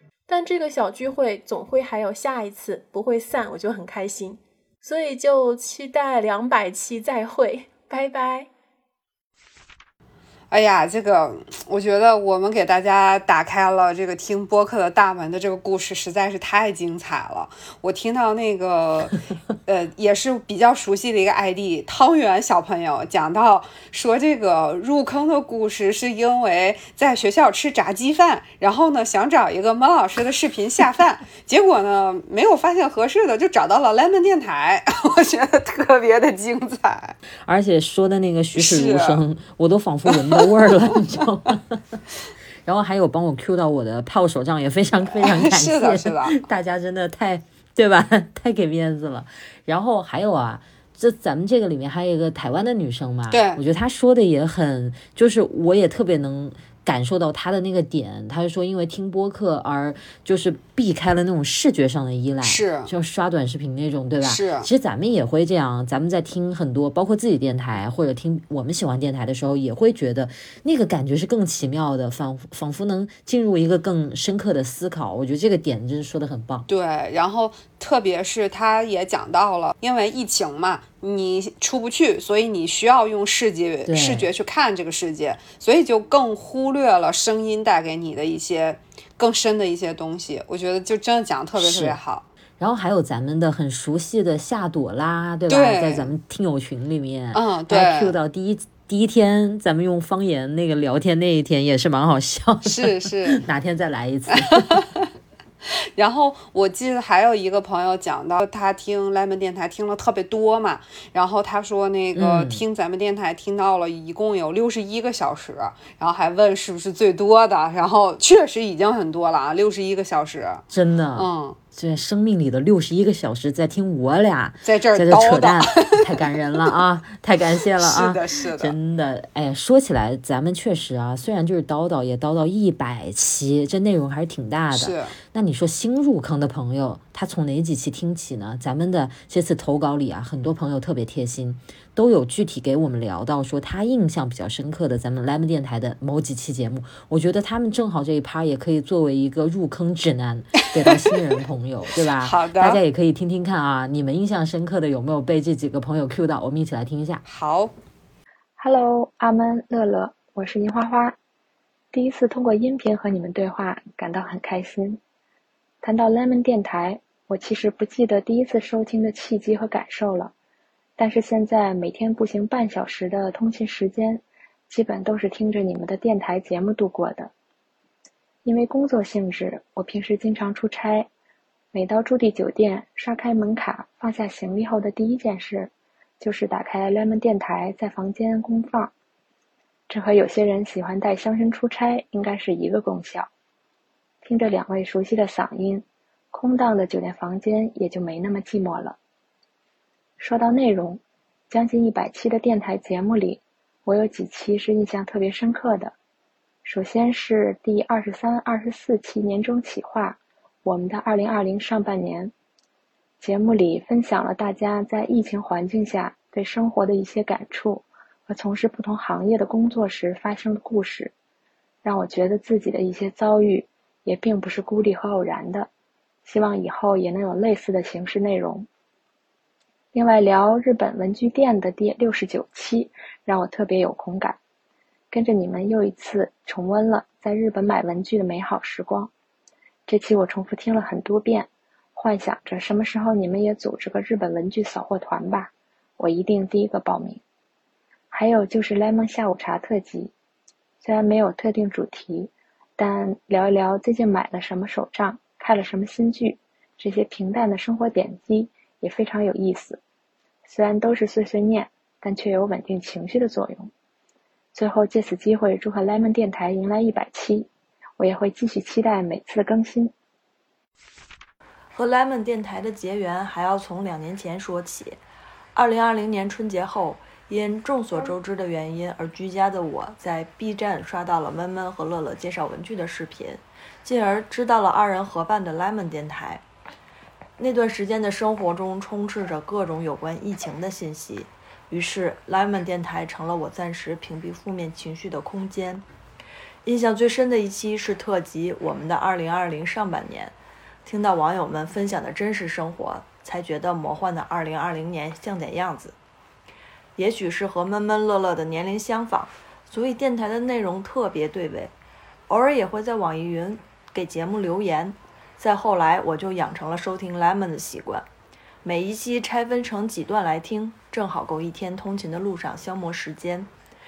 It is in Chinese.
但这个小聚会总会还有下一次，不会散，我就很开心。所以就期待两百期再会，拜拜。哎呀，这个我觉得我们给大家打开了这个听播客的大门的这个故事实在是太精彩了。我听到那个，呃，也是比较熟悉的一个 ID 汤圆小朋友讲到说，这个入坑的故事是因为在学校吃炸鸡饭，然后呢想找一个孟老师的视频下饭，结果呢没有发现合适的，就找到了 lemon 电台，我觉得特别的精彩，而且说的那个栩栩如生，我都仿佛闻到。味儿了，你知道吗？然后还有帮我 Q 到我的炮手账，也非常非常感谢，是的，是的，大家真的太对吧？太给面子了。然后还有啊，这咱们这个里面还有一个台湾的女生嘛，对我觉得她说的也很，就是我也特别能。感受到他的那个点，他是说因为听播客而就是避开了那种视觉上的依赖，是就刷短视频那种，对吧？是。其实咱们也会这样，咱们在听很多，包括自己电台或者听我们喜欢电台的时候，也会觉得那个感觉是更奇妙的，仿仿佛能进入一个更深刻的思考。我觉得这个点真是说的很棒。对，然后特别是他也讲到了，因为疫情嘛。你出不去，所以你需要用视觉视觉去看这个世界，所以就更忽略了声音带给你的一些更深的一些东西。我觉得就真的讲的特别特别好。然后还有咱们的很熟悉的夏朵拉，对吧？在咱们听友群里面，嗯，对，Q 到第一第一天咱们用方言那个聊天那一天也是蛮好笑的。是是，哪天再来一次。然后我记得还有一个朋友讲到，他听 lemon 电台听了特别多嘛，然后他说那个听咱们电台听到了一共有六十一个小时，然后还问是不是最多的，然后确实已经很多了啊，六十一个小时，真的，嗯，这生命里的六十一个小时在听我俩在这儿在这扯淡，太感人了啊！太感谢了啊！是的，是的，真的。哎，说起来，咱们确实啊，虽然就是叨叨，也叨叨一百期，这内容还是挺大的。是。那你说新入坑的朋友，他从哪几期听起呢？咱们的这次投稿里啊，很多朋友特别贴心，都有具体给我们聊到说他印象比较深刻的咱们 Lemon 电台的某几期节目。我觉得他们正好这一趴也可以作为一个入坑指南，给到新人朋友，对吧？好的，大家也可以听听看啊，你们印象深刻的有没有被这几个朋友 Q 到？我们一起来听一下。好，Hello，阿闷乐乐，我是银花花，第一次通过音频和你们对话，感到很开心。谈到 Lemon 电台，我其实不记得第一次收听的契机和感受了，但是现在每天步行半小时的通勤时间，基本都是听着你们的电台节目度过的。因为工作性质，我平时经常出差，每到驻地酒店，刷开门卡，放下行李后的第一件事，就是打开 Lemon 电台在房间公放。这和有些人喜欢带香薰出差，应该是一个功效。听着两位熟悉的嗓音，空荡的酒店房间也就没那么寂寞了。说到内容，将近一百期的电台节目里，我有几期是印象特别深刻的。首先是第二十三、二十四期年终企划，我们的二零二零上半年，节目里分享了大家在疫情环境下对生活的一些感触和从事不同行业的工作时发生的故事，让我觉得自己的一些遭遇。也并不是孤立和偶然的，希望以后也能有类似的形式内容。另外，聊日本文具店的第六十九期让我特别有同感，跟着你们又一次重温了在日本买文具的美好时光。这期我重复听了很多遍，幻想着什么时候你们也组织个日本文具扫货团吧，我一定第一个报名。还有就是 lemon 下午茶特辑，虽然没有特定主题。但聊一聊最近买了什么手账，看了什么新剧，这些平淡的生活点滴也非常有意思。虽然都是碎碎念，但却有稳定情绪的作用。最后借此机会祝贺 Lemon 电台迎来一百期，我也会继续期待每次的更新。和 Lemon 电台的结缘还要从两年前说起。二零二零年春节后。因众所周知的原因而居家的我，在 B 站刷到了闷闷和乐乐介绍文具的视频，进而知道了二人合办的 Lemon 电台。那段时间的生活中充斥着各种有关疫情的信息，于是 Lemon 电台成了我暂时屏蔽负面情绪的空间。印象最深的一期是特辑《我们的2020上半年》，听到网友们分享的真实生活，才觉得魔幻的2020年像点样子。也许是和闷闷乐乐的年龄相仿，所以电台的内容特别对味。偶尔也会在网易云给节目留言。再后来，我就养成了收听 Lemon 的习惯，每一期拆分成几段来听，正好够一天通勤的路上消磨时间。